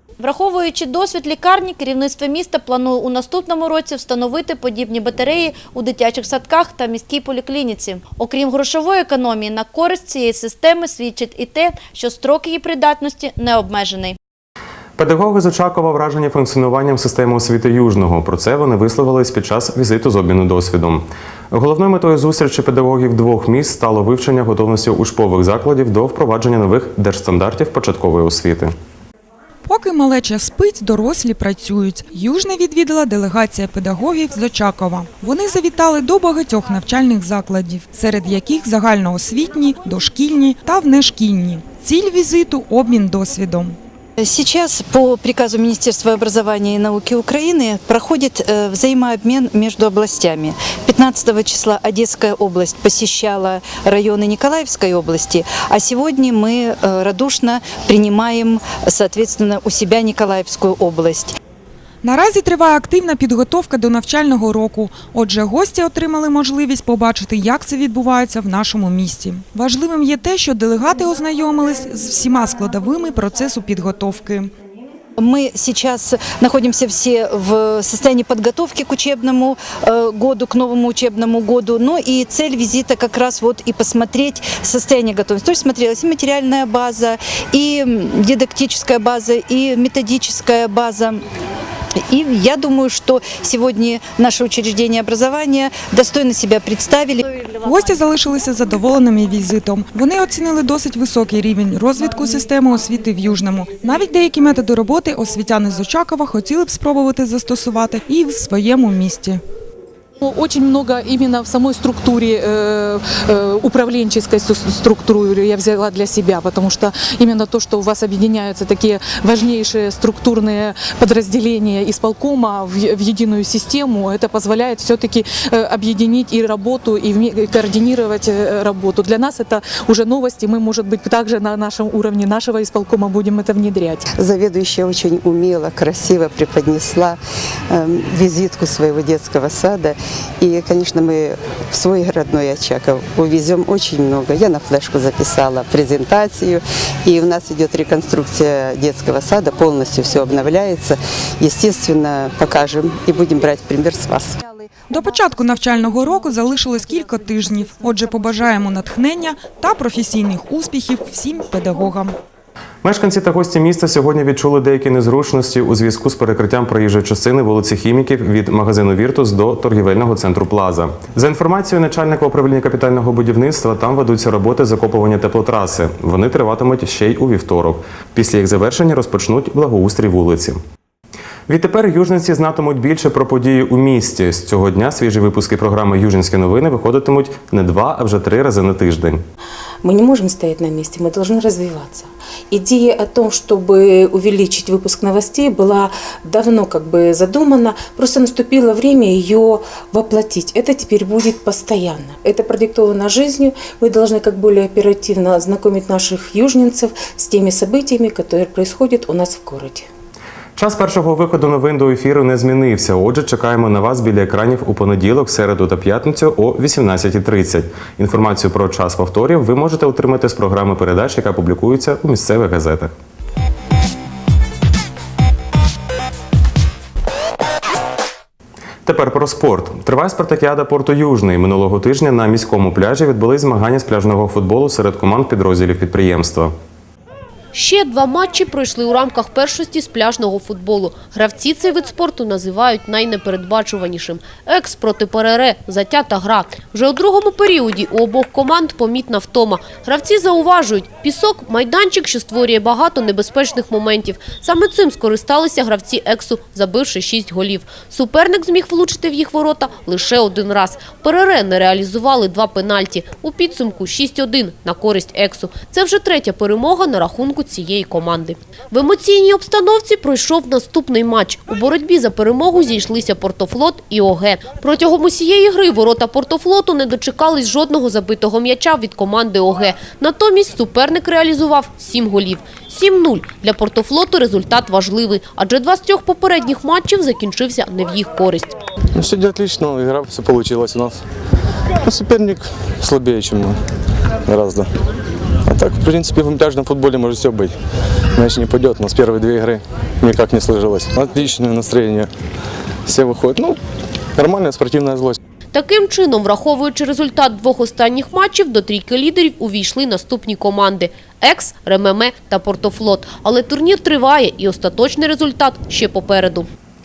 Враховуючи досвід лікарні, керівництво міста планує у наступному році встановити подібні батареї у дитячих садках та міській поліклініці. Окрім грошової економії, на користь цієї системи свідчить і те, що строк її придатності не обмежений. Педагоги з Очакова вражені функціонуванням системи освіти Южного. Про це вони висловились під час візиту з обміну досвідом. Головною метою зустрічі педагогів двох міст стало вивчення готовності учбових закладів до впровадження нових держстандартів початкової освіти. Поки малеча спить, дорослі працюють. Южне відвідала делегація педагогів з Очакова. Вони завітали до багатьох навчальних закладів, серед яких загальноосвітні, дошкільні та внешкільні. Ціль візиту обмін досвідом. Сейчас по приказу Министерства образования и науки Украины проходит э, взаимообмен между областями. 15 числа Одесская область посещала районы Николаевской области, а сегодня мы э, радушно принимаем, соответственно, у себя Николаевскую область. Наразі триває активна підготовка до навчального року. Отже, гості отримали можливість побачити, як це відбувається в нашому місті. Важливим є те, що делегати ознайомились з всіма складовими процесу підготовки. Мы сейчас находимся все в состоянии подготовки к учебному э, году, к новому учебному году. Ну и цель визита как раз вот и посмотреть состояние готовности. То есть смотрелась и материальная база, и дидактическая база, и методическая база. И я думаю, что сегодня наше учреждение образования достойно себя представили. Гості залишилися задоволеними візитом. Вони оцінили досить високий рівень розвитку системи освіти в Южному. Навіть деякі методи роботи освітяни з Очакова хотіли б спробувати застосувати і в своєму місті. Очень много именно в самой структуре, э, э, управленческой структуре я взяла для себя, потому что именно то, что у вас объединяются такие важнейшие структурные подразделения исполкома в, единую систему, это позволяет все-таки э, объединить и работу, и координировать работу. Для нас это уже новости, мы, может быть, также на нашем уровне нашего исполкома будем это внедрять. Заведующая очень умело, красиво преподнесла э, визитку своего детского сада. И, конечно, мы в свой родной Очаков увезем очень много. Я на флешку записала презентацию, и у нас идет реконструкция детского сада, полностью все обновляется. Естественно, покажем и будем брать пример с вас. До початку навчального року залишилось кілька тижнів. Отже, побажаємо натхнення та професійних успіхів всім педагогам. Мешканці та гості міста сьогодні відчули деякі незручності у зв'язку з перекриттям проїжджої частини вулиці Хіміків від магазину Віртус до торгівельного центру Плаза. За інформацією начальника управління капітального будівництва, там ведуться роботи закопування теплотраси. Вони триватимуть ще й у вівторок. Після їх завершення розпочнуть благоустрій вулиці. Відтепер южниці знатимуть більше про події у місті. З цього дня свіжі випуски програми Южинські новини виходитимуть не два, а вже три рази на тиждень. Ми не можемо стояти на місці. Ми повинні розвиватися. Ідея о том, щоб увеличити випуск новостей, була давно как бы задумана, просто наступило время ее воплотить. Это теперь будет постоянно. Це продиктовано жизнью. Ми повинні як более оперативно знайомити наших южненцев з тими событиями, які происходят у нас в городе. Час першого виходу новин до ефіру не змінився. Отже, чекаємо на вас біля екранів у понеділок, середу та п'ятницю о 18.30. Інформацію про час повторів ви можете отримати з програми передач, яка публікується у місцевих газетах. Тепер про спорт. Триває спартакіада Порту Южний. Минулого тижня на міському пляжі відбулись змагання з пляжного футболу серед команд підрозділів підприємства. Ще два матчі пройшли у рамках першості з пляжного футболу. Гравці цей вид спорту називають найнепередбачуванішим. Екс проти ПРР – затята гра. Вже у другому періоді у обох команд помітна втома. Гравці зауважують, пісок – майданчик, що створює багато небезпечних моментів. Саме цим скористалися гравці Ексу, забивши шість голів. Суперник зміг влучити в їх ворота лише один раз. ПРР не реалізували два пенальті. У підсумку 6-1 на користь Ексу. Це вже третя перемога на рахунку цієї команди. В емоційній обстановці пройшов наступний матч. У боротьбі за перемогу зійшлися Портофлот і ОГ. Протягом усієї гри ворота Портофлоту не дочекались жодного забитого м'яча від команди ОГ. Натомість суперник реалізував 7 голів. 7-0. Для Портофлоту результат важливий, адже два з трьох попередніх матчів закінчився не в їх користь. Ну, сегодня отлично, игра все получилась у нас. Ну, соперник слабее, чем мы, гораздо. А так, в принципе, в мятежном футболе может все быть. Мяч не пойдет, у нас первые две игры никак не сложилось. Отличное настроение. Все выходят. Ну, нормальная спортивная злость. Таким чином, враховуючи результат двох останніх матчів, до трійки лідерів увійшли наступні команди Екс, Ремеме та Портофлот. Але турнір триває і остаточний результат ще попереду.